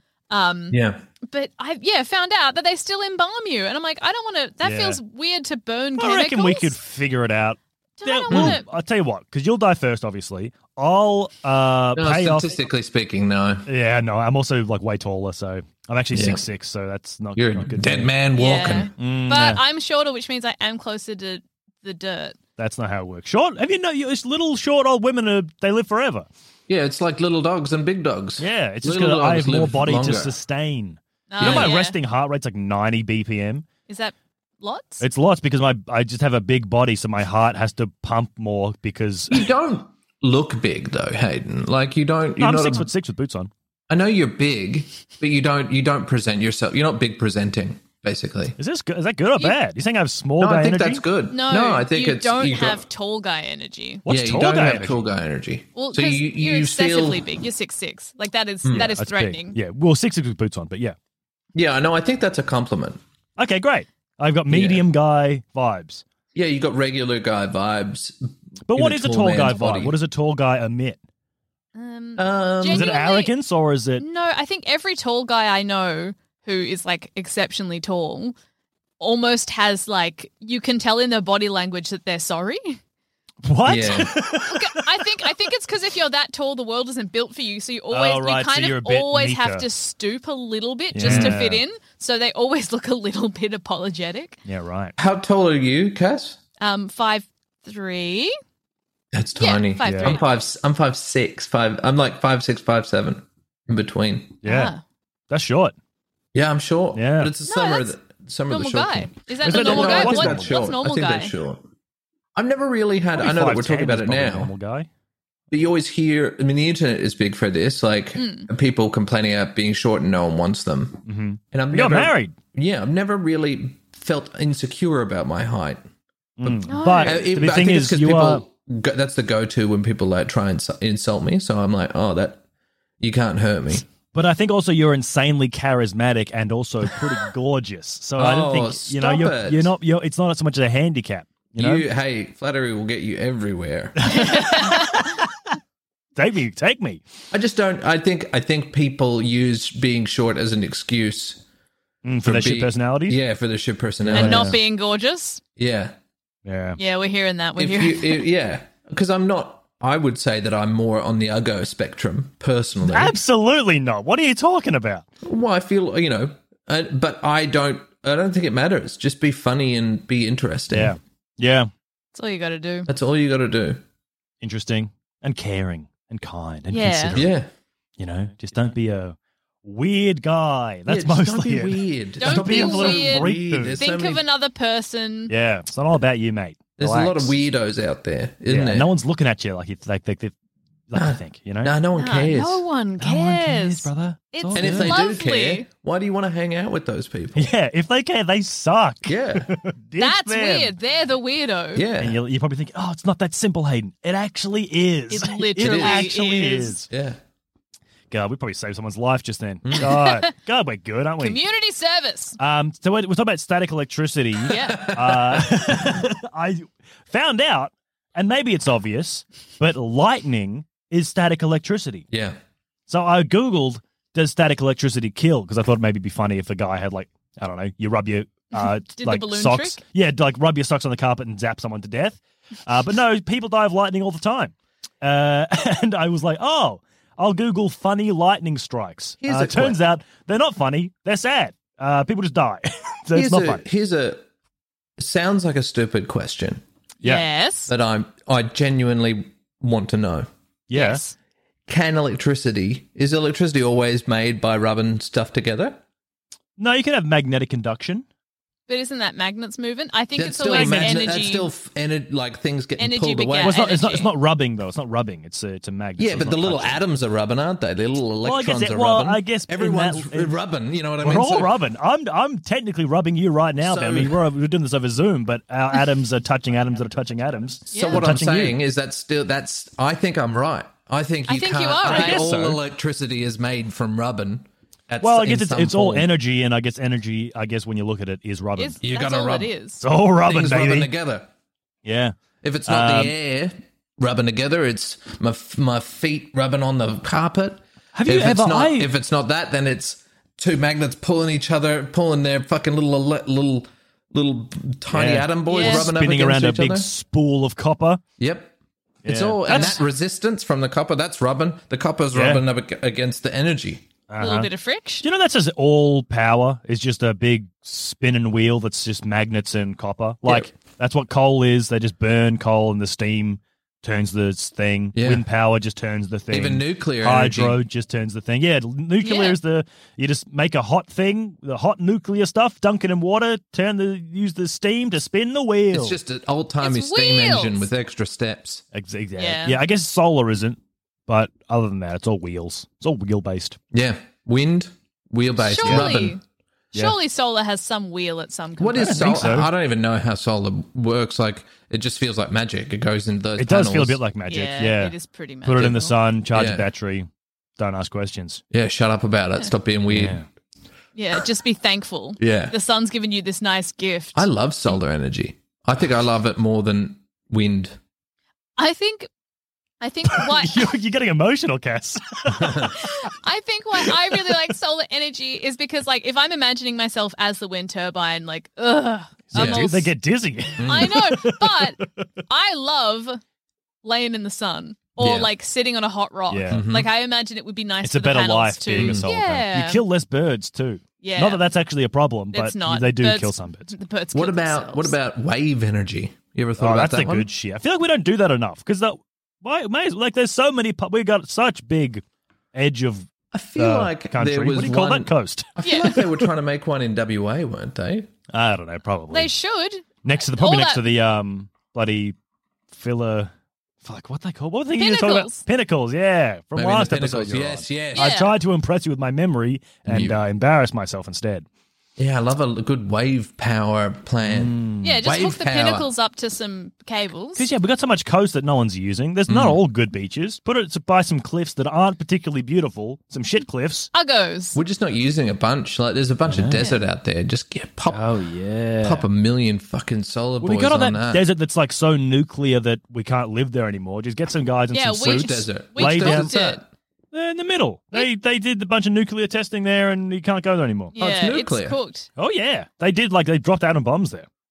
Yeah. But I yeah found out that they still embalm you, and I'm like I don't want to. That Yeah. feels weird to burn. I reckon we could chemicals. figure it out. I Now, don't we'll- wanna- I'll tell you what, because you'll die first, obviously. I'll uh, No, pay off. statistically speaking, no. Yeah, no, I'm also like way taller, so I'm actually Yeah. six six, so that's not You're a not good. for dead me. man walking. Yeah. Mm, But nah, I'm shorter, which means I am closer to the dirt. that's not how it works. Short, have you know? you- It's little short old women. Are, they live forever. Yeah, it's like little dogs and big dogs. Yeah, it's just Little gonna. I dogs have more live body longer. to sustain. No, You know, my Oh, yeah. resting heart rate's like 90 BPM. Is that lots? It's lots because my I just have a big body, so my heart has to pump more because You don't look big though, Hayden. Like you don't. You're I'm not six a- foot six with boots on. I know you're big, but you don't. You don't present yourself. You're not big presenting, basically. Is this good? Is that good or You- bad? You think I have small No, guy I think energy? that's good. no, I think you it's don't you have tall guy energy. What's yeah, tall you don't guy have energy? tall guy energy. Well, so 'cause you Hmm. you're you feel. excessively big. You're six six. Like that is that is That's big. threatening. Yeah, well, six six with boots on, but yeah. Yeah, I know. I think that's a compliment. Okay, great. I've got medium guy vibes. Yeah, you got regular guy vibes. But in what is a tall man's guy body. vibe? What does a tall guy emit? Um, Um, Is it Genuinely- arrogance or is it? no, I think every tall guy I know who is like exceptionally tall almost has like you can tell in their body language that they're sorry. What? Yeah. Look, I think I think it's because if you're that tall, the world isn't built for you. So you always Oh, right, you so kind you're a of bit always have meeker. to stoop a little bit just to fit in. So they always look a little bit apologetic. yeah, right. How tall are you, Cass? Um, five three. That's Yeah, tiny. five Yeah. three. I'm five. I'm five six. Five. I'm like five six, five seven in between. Yeah, Ah, that's short. Yeah, I'm short. Yeah. but it's the No, summer. Of that's the, summer of the normal short. guy. king. Is that Is the that normal normal? guy? What's What- that what's short? normal I think guy? that's short. I've never really had. Probably I know that we're 5'10" talking about is it probably a now, Normal guy. but you always hear. I mean, the internet is big for this. Like Hmm. people complaining about being short and no one wants them. Mm-hmm. And I'm You got married. Yeah, I've never really felt insecure about my height. But Uh, it- the but I thing think it's is, 'cause you people, are. go- that's the go-to when people like try and su- insult me. So I'm like, oh, that you can't hurt me. But I think also you're insanely charismatic and also pretty gorgeous. So I don't Oh, think you know stop you're, it. you're not. You're, it's not so much a handicap. You You know, hey, flattery will get you everywhere. take me, take me. I just don't. I think I think people use being short as an excuse Mm, for their shit being- personalities. Yeah, for their shit personality. And not being gorgeous. Yeah, yeah. Yeah, we're hearing that. We're if hearing. you, if- yeah, because I'm not. I would say that I'm more on the uggo spectrum personally. Absolutely not. What are you talking about? Well, I feel you know, I, but I don't. I don't think it matters. Just be funny and be interesting. Yeah, yeah. That's all you got to do. that's all you got to do. Interesting and caring and kind and Yeah. considerate. Yeah, You know, just don't be a weird guy. That's yeah, just mostly don't it. be weird. Don't Stop be being so weird. There's so Think of many- another person. Yeah, it's not all about you, mate. There's a lot Relax. of weirdos out there, isn't Yeah, there? No one's looking at you like you like they, they, like you think. You know, no, no one Nah, cares. Ah, no one No cares. one cares, brother. It's all and if they do Lovely. care, why do you want to hang out with those people? Yeah, if they care, they suck. Yeah, Ditch That's them. weird. They're the weirdo. And yeah, you you probably think, oh, it's not that simple, Hayden. It actually is. It literally actually is. is. yeah. God, we probably saved someone's life just then. God, God, we're good, aren't we? Community service. Um, so we're, we're talking about static electricity. Yeah. Uh, I Uh, found out and maybe it's obvious, but lightning is static electricity. Yeah. So I googled, does static electricity kill? Because I thought maybe it'd be funny if the guy had like I don't know, you rub your uh, the like balloon socks, trick? yeah, like rub your socks on the carpet and zap someone to death. Uh, but no, people die of lightning all the time. Uh, and I was like, oh, I'll Google funny lightning strikes. Here's uh, a turns que- out they're not funny; they're sad. Uh, people just die. so it's here's not a funny. here's a sounds like a stupid question Yes. that I'm I genuinely want to know. Yeah. Yes. Can electricity is electricity always made by rubbing stuff together? No, you can have magnetic conduction. But isn't that magnets moving? I think it's still always magnet- energy. That's still f- ener- like things getting Energy pulled begat- away. Well, it's not, it's not. energy. It's not rubbing though. It's not rubbing. It's a. It's a magnet. yeah, so it's but the not little touching. atoms are rubbing, aren't they? The little Well, I guess electrons it- are well, rubbing. I guess in everyone's that- in- rubbing. You know what I We're mean? all So- rubbing. I'm I'm technically rubbing you right now, So- Ben. I mean, we're, we're doing this over Zoom, but our atoms are touching atoms that are touching atoms. So Yeah. what I'm Touching you. saying is that still that's. I think I'm right. I think you I think you can't. are I think right. all I guess so. electricity is made from rubbing. At, Well, I in guess it's, some it's all form. energy, and I guess energy. I guess when you look at it, is rubbing. Is- You that's gotta all rub. it is. it's all rubbing, Things rubbing baby. together. yeah. If it's not Um, the air rubbing together, it's my my feet rubbing on the carpet. Have you if it's ever- Not, I- If it's not that, then it's two magnets pulling each other, pulling their fucking little ele- little little tiny Yeah. atom boys Yeah. rubbing up Spinning against around a each big other. spool of copper. Yep. It's Yeah. all and That's- that resistance from the copper that's rubbing. The copper's Yeah. rubbing up ag- against the energy. Uh-huh. A little bit of friction. Do you know that's just all power is just a big spinning wheel that's just magnets and copper. Like that's what coal is. They just burn coal and the steam turns the thing. Yeah. Wind power just turns the thing. Even nuclear hydro energy. just turns the thing. Yeah, nuclear Yeah. is the you just make a hot thing, the hot nuclear stuff, dunk it in water, turn the use the steam to spin the wheel. It's just an old timey It's steam wheels. engine with extra steps. Ex- exactly. Yeah. Yeah. I guess solar isn't, but other than that, it's all wheels. It's all wheel based. Yeah. Wind, wheelbase, Surely. rubbing. Yeah. Surely solar has some wheel at some. What is I solar? don't think so. I don't even know how solar works. Like it just feels like magic. It goes into those. It does feel a panels. bit like magic. Yeah, it is pretty magic. put it in the sun, charge Yeah. a battery. Don't ask questions. Yeah, shut up about it. Stop being weird. Yeah. Yeah, just be thankful. Yeah. the sun's given you this nice gift. I love solar energy. I think I love it more than wind. I think, I think why you're, you're getting emotional, Cass. I think why I really like solar energy is because like if I'm imagining myself as the wind turbine, like ugh, I'm Yeah. all Dude, they s- get dizzy. I Mm. know, but I love laying in the sun or Yeah. like sitting on a hot rock. Yeah. Mm-hmm. Like I imagine it would be nice. it's for a the better panels life to, being a solar yeah. panel. You kill less birds too. Yeah. Not that that's actually a problem, but It's not. they do Birds- kill some birds. The birds. What kill about what themselves. about wave energy? You ever thought Oh, about that's that the one? good shit. I feel like we don't do that enough because that why may as- like there's so many. pu- We got such big edge of I feel uh, like country. there was what do you call one. that coast? I feel Yeah. like they were trying to make one in WA, weren't they? I don't know. Probably They should. next to the probably all next that- to the um bloody filler. Fuck, what they call? What were they even talking about? Pinnacles. Pinnacles, yeah, from Maybe the last Pinnacles, episode. you were on. Yes, yes. Yeah. I tried to impress you with my memory and You- uh, embarrass myself instead. Yeah, I love a good wave power Hmm. plan. Yeah, just Wave hook the power. pinnacles up to some cables. Because yeah, we got so much coast that no one's using. There's Mm. not all good beaches. Put it by some cliffs that aren't particularly beautiful, some shit cliffs. Mm. Uggos. We're just not using a bunch. Like, there's a bunch of desert out there. Just get pop, yeah. pop a million fucking solar Well, we Oh, boys got all on that, that. desert that's like so nuclear that we can't live there anymore. Just get some guys in Yeah, some we- suits. Blue desert. we Lay down. talked it. They're in the middle. They they did a bunch of nuclear testing there, and you can't go there anymore. Yeah, Oh, it's nuclear. cooked. Oh yeah, they did. Like they dropped atom bombs there.